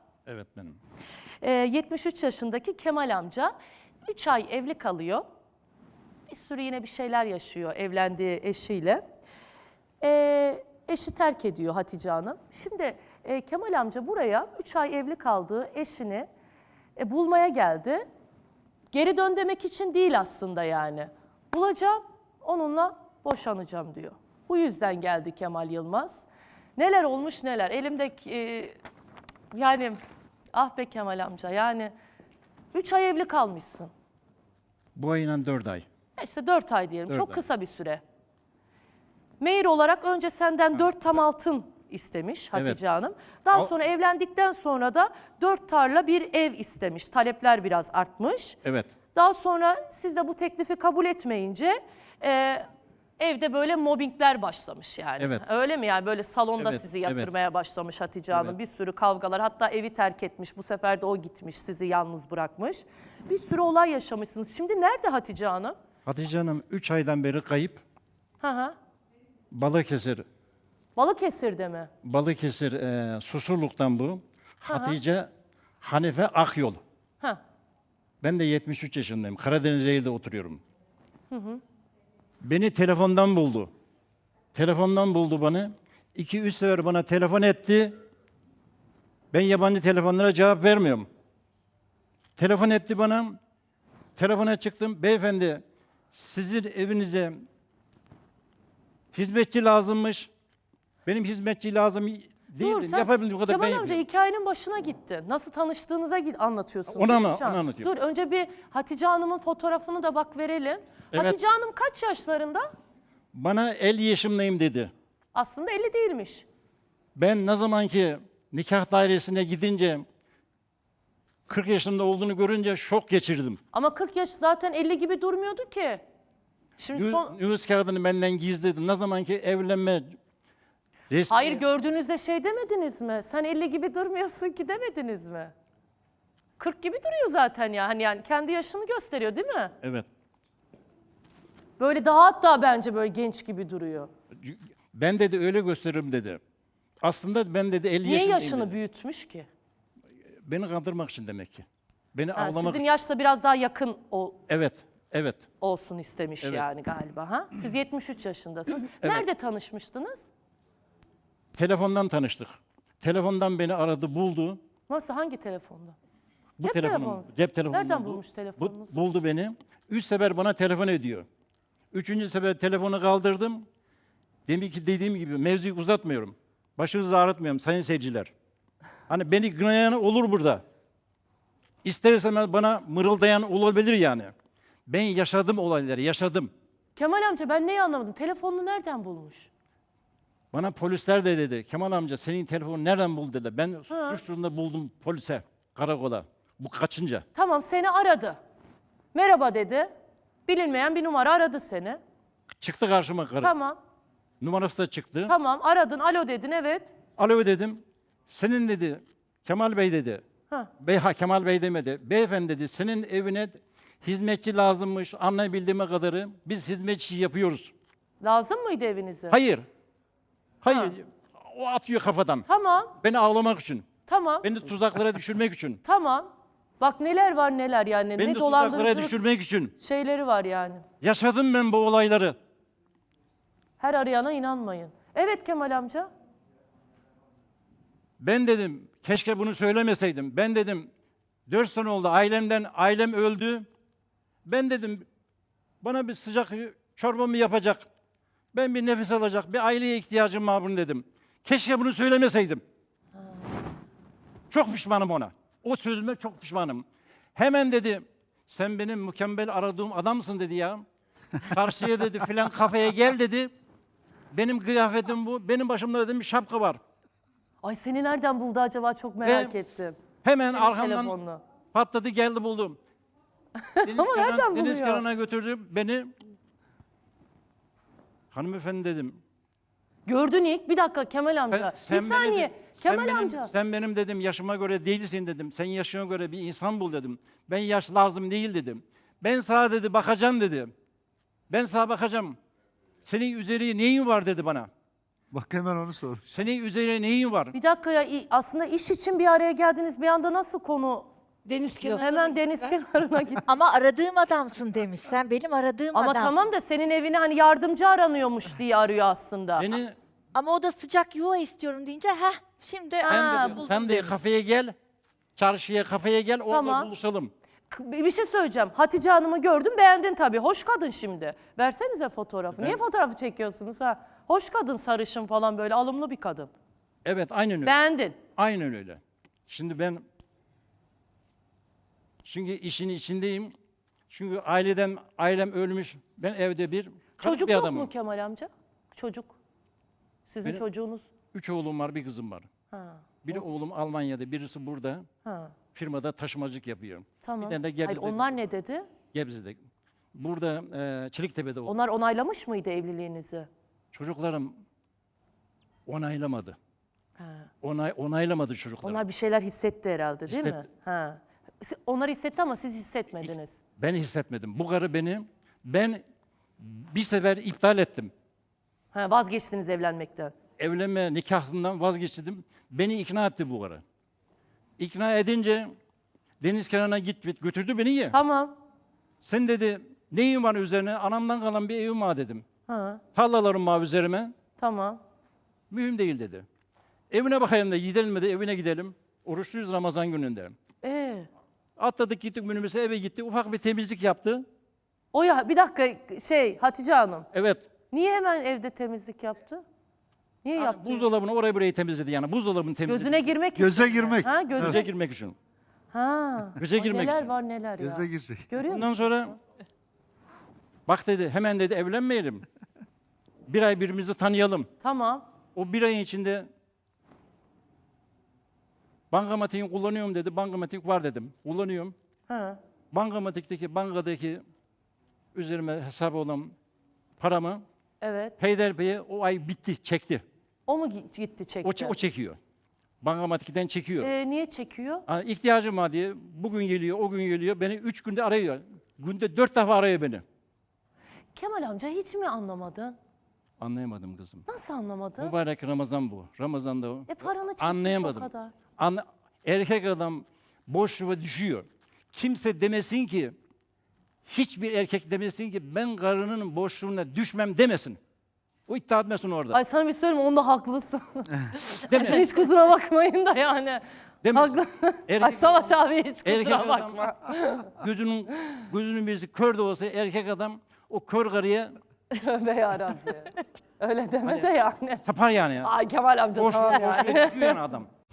Evet benim. Ee, 73 yaşındaki Kemal amca 3 ay evli kalıyor. Bir sürü yine bir şeyler yaşıyor evlendiği eşiyle. Ee, eşi terk ediyor Hatice Hanım. Şimdi e, Kemal amca buraya 3 ay evli kaldığı eşini e, bulmaya geldi. Geri dön demek için değil aslında yani. Bulacağım, onunla boşanacağım diyor. Bu yüzden geldi Kemal Yılmaz. Neler olmuş neler. Elimde e, yani ah be Kemal amca yani 3 ay evli kalmışsın. Bu ayla dört ay. Ya İşte 4 ay diyelim. Dört Çok ay. kısa bir süre. Mehir olarak önce senden 4 tam altın istemiş Hatice Evet. Hanım. Daha Al- sonra evlendikten sonra da 4 tarla bir ev istemiş. Talepler biraz artmış. Evet. Daha sonra siz de bu teklifi kabul etmeyince e, evde böyle mobbingler başlamış yani. Evet. Öyle mi yani böyle salonda Evet, sizi evet. yatırmaya başlamış Hatice Hanım. Evet. Bir sürü kavgalar hatta evi terk etmiş. Bu sefer de o gitmiş sizi yalnız bırakmış. Bir sürü olay yaşamışsınız. Şimdi nerede Hatice Hanım? Hatice Hanım 3 aydan beri kayıp. Hı hı. Balıkesir, Balıkesir'de mi? Balıkesir e, Susurluk'tan bu. Hatice Hanife Akyol. Ha. Ben de 73 yaşındayım. Karadeniz Eylül'de oturuyorum. Beni telefondan buldu. Telefondan buldu bana. İki üç sefer bana telefon etti. Ben yabancı telefonlara cevap vermiyorum. Telefon etti bana. Telefona çıktım. Beyefendi sizin evinize hizmetçi lazımmış. Benim hizmetçi lazım değildi. Yapabildiğim kadar Kemal amca yapıyorum. hikayenin başına gitti. Nasıl tanıştığınıza git anlatıyorsun. Onu değil mi anla- şu an? onu anlatıyorum. Dur önce bir Hatice Hanım'ın fotoğrafını da bak verelim. Evet. Hatice Hanım kaç yaşlarında? Bana 50 yaşımdayım dedi. Aslında 50 değilmiş. Ben ne zaman ki nikah dairesine gidince 40 yaşında olduğunu görünce şok geçirdim. Ama 40 yaş zaten 50 gibi durmuyordu ki. Şimdi Nü- son... Nüfus kağıdını benden gizledi. Ne zaman ki evlenme resmi... Hayır gördüğünüzde şey demediniz mi? Sen 50 gibi durmuyorsun ki demediniz mi? 40 gibi duruyor zaten ya. Hani yani kendi yaşını gösteriyor değil mi? Evet. Böyle daha hatta bence böyle genç gibi duruyor. Ben dedi öyle gösteririm dedi. Aslında ben dedi 50 Niye yaşındayım yaşını dedi. büyütmüş ki? Beni kandırmak için demek ki. Beni Ha, avlamak sizin yaşla biraz daha yakın ol- Evet, evet. olsun istemiş Evet. yani galiba. Ha? Siz 73 yaşındasınız. Nerede tanışmıştınız? Telefondan tanıştık. Telefondan beni aradı, buldu. Nasıl? Hangi telefonda? Bu Cep telefonum, telefonunuz. cep telefonundan Nereden bul- bulmuş bu- telefonunuzu? buldu beni. Üç sefer bana telefon ediyor. Üçüncü sefer telefonu kaldırdım. Demek ki dediğim gibi mevzuyu uzatmıyorum. Başınızı ağrıtmıyorum sayın seyirciler. Hani beni gınayan olur burada. İster istemez bana mırıldayan olabilir yani. Ben yaşadım olayları, yaşadım. Kemal amca ben neyi anlamadım? Telefonunu nereden bulmuş? Bana polisler de dedi, Kemal amca senin telefonu nereden buldu dedi. Ben suç durumunda buldum polise, karakola. Bu kaçınca. Tamam seni aradı. Merhaba dedi. Bilinmeyen bir numara aradı seni. Çıktı karşıma karı. Tamam. Numarası da çıktı. Tamam aradın. Alo dedin evet. Alo dedim. Senin dedi, Kemal Bey dedi. Ha. Bey ha Kemal Bey demedi. Beyefendi dedi, senin evine hizmetçi lazımmış anlayabildiğime kadarı. Biz hizmetçi yapıyoruz. Lazım mıydı evinize? Hayır. Hayır. O atıyor kafadan. Tamam. Beni ağlamak için. Tamam. Beni tuzaklara düşürmek için. Tamam. Bak neler var neler yani. Beni ne de tuzaklara dolandırıcılık düşürmek için. şeyleri var yani. Yaşadım ben bu olayları. Her arayana inanmayın. Evet Kemal amca. Ben dedim, keşke bunu söylemeseydim. Ben dedim, dört sene oldu ailemden, ailem öldü. Ben dedim, bana bir sıcak çorbamı yapacak. Ben bir nefes alacak, bir aileye ihtiyacım var bunun dedim. Keşke bunu söylemeseydim. Çok pişmanım ona. O sözüme çok pişmanım. Hemen dedi, sen benim mükemmel aradığım adamsın dedi ya. Karşıya dedi filan kafeye gel dedi. Benim kıyafetim bu, benim başımda dedim bir şapka var. Ay seni nereden buldu acaba çok merak ettim. Hemen Senin arkamdan telefonunu. patladı geldi buldum. Deniz, Ama kenarına- nereden deniz buluyor? kenarına götürdü beni. Hanımefendi dedim. Gördün ilk bir dakika Kemal amca. "sen- sen bir beni saniye. de- sen Kemal benim, amca. Sen benim dedim yaşıma göre değilsin dedim. Sen yaşına göre bir insan bul dedim. Ben yaş lazım değil dedim. Ben sana dedi bakacağım dedi. Ben sana bakacağım. Senin üzeri neyin var dedi bana. Bak hemen onu sor. Senin üzerine neyin var? Bir dakika ya i- aslında iş için bir araya geldiniz. Bir anda nasıl konu Deniz kenarına hemen deniz gittiler. kenarına git. Ama aradığım adamsın demiş. Sen benim aradığım Ama adam. tamam da senin evine hani yardımcı aranıyormuş diye arıyor aslında. Beni Ama o da sıcak yuva istiyorum deyince heh şimdi Ha, sen de, buldum sen de demiş. kafeye gel. Çarşıya kafeye gel orada Tamam. buluşalım. K- Bir şey söyleyeceğim. Hatice Hanım'ı gördüm beğendin tabii. Hoş kadın şimdi. Versenize fotoğrafı. Niye fotoğrafı çekiyorsunuz ha? Hoş kadın sarışın falan böyle alımlı bir kadın. Evet aynen öyle. Beğendin. Aynen öyle. Şimdi ben çünkü işin içindeyim. Çünkü aileden ailem ölmüş. Ben evde bir Çocuk bir yok adamım. mu Kemal amca? Çocuk. Sizin Benim- çocuğunuz. Üç oğlum var, bir kızım var. Ha. Biri oğlum Almanya'da, birisi burada. Ha. Firmada taşımacılık yapıyor. Tamam. Bir tane de Hayır, Gebze'de. onlar ne dedi? Gebze'de. Burada e, Çeliktepe'de oldu. Onlar onaylamış mıydı evliliğinizi? Çocuklarım onaylamadı. Ha. Onay, onaylamadı çocuklar. Onlar bir şeyler hissetti herhalde değil mi? Hissetti. Ha. Onlar hissetti ama siz hissetmediniz. Ben hissetmedim. Bu karı beni, ben bir sefer iptal ettim. Ha, vazgeçtiniz evlenmekten. evlenme nikahından vazgeçtim. Beni ikna etti bu karı. İkna edince deniz kenarına git git götürdü beni ya. Tamam. Sen dedi neyin var üzerine? Anamdan kalan bir evim var dedim. Ha. Tarlalarım var üzerime. Tamam. Mühim değil dedi. Evine bakayım da gidelim mi de evine gidelim. Oruçluyuz Ramazan gününde. Ee, Atladık gittik minibüse eve gitti. Ufak bir temizlik yaptı. o ya bir dakika şey Hatice Hanım. Evet. Niye hemen evde temizlik yaptı? Niye Yani yaptı? buzdolabını orayı burayı temizledi yani. Buzdolabını temizledi. Gözüne girmek için. Göze girmek. Ha gözüne. Göze girmek için. Ha. Göze girmek neler için. var neler ya. Göze girecek. Görüyor musun? Ondan sonra bak dedi hemen dedi evlenmeyelim. Bir ay birbirimizi tanıyalım. Tamam. O bir ayın içinde bankamatiğini kullanıyorum dedi. Bankamatik var dedim. Kullanıyorum. Ha. Bankamatikteki bankadaki üzerime hesabı olan paramı Evet. peyderpeye o ay bitti, çekti. O mu gi- gitti çekti? O, çe- o çekiyor. Bankamatikten çekiyor. Ee, niye çekiyor? Ha, ihtiyacım var diye bugün geliyor, o gün geliyor. Beni üç günde arıyor. Günde dört defa arıyor beni. Kemal amca hiç mi anlamadın? Anlayamadım kızım. Nasıl anlamadın? Mübarek Ramazan bu. Ramazan'da o. E paranı çekmiş Anlayamadım. o kadar. Anla- erkek adam boşluğa düşüyor. Kimse demesin ki, hiçbir erkek demesin ki ben karının boşluğuna düşmem demesin. O iddia etmesin orada. Ay sana bir söyleyeyim onda haklısın. demesin. hiç kusura bakmayın da yani. demesin. Haklı. Ay Erkek, Savaş abi hiç erkek kusura adam bakma. gözünün, gözünün birisi kör de olsa erkek adam o kör karıya Tövbe yarabbim. Öyle deme Hani de yani. tapar yani. ya. Ay Kemal amca Boş, tamam yani. düşüyor yani adam.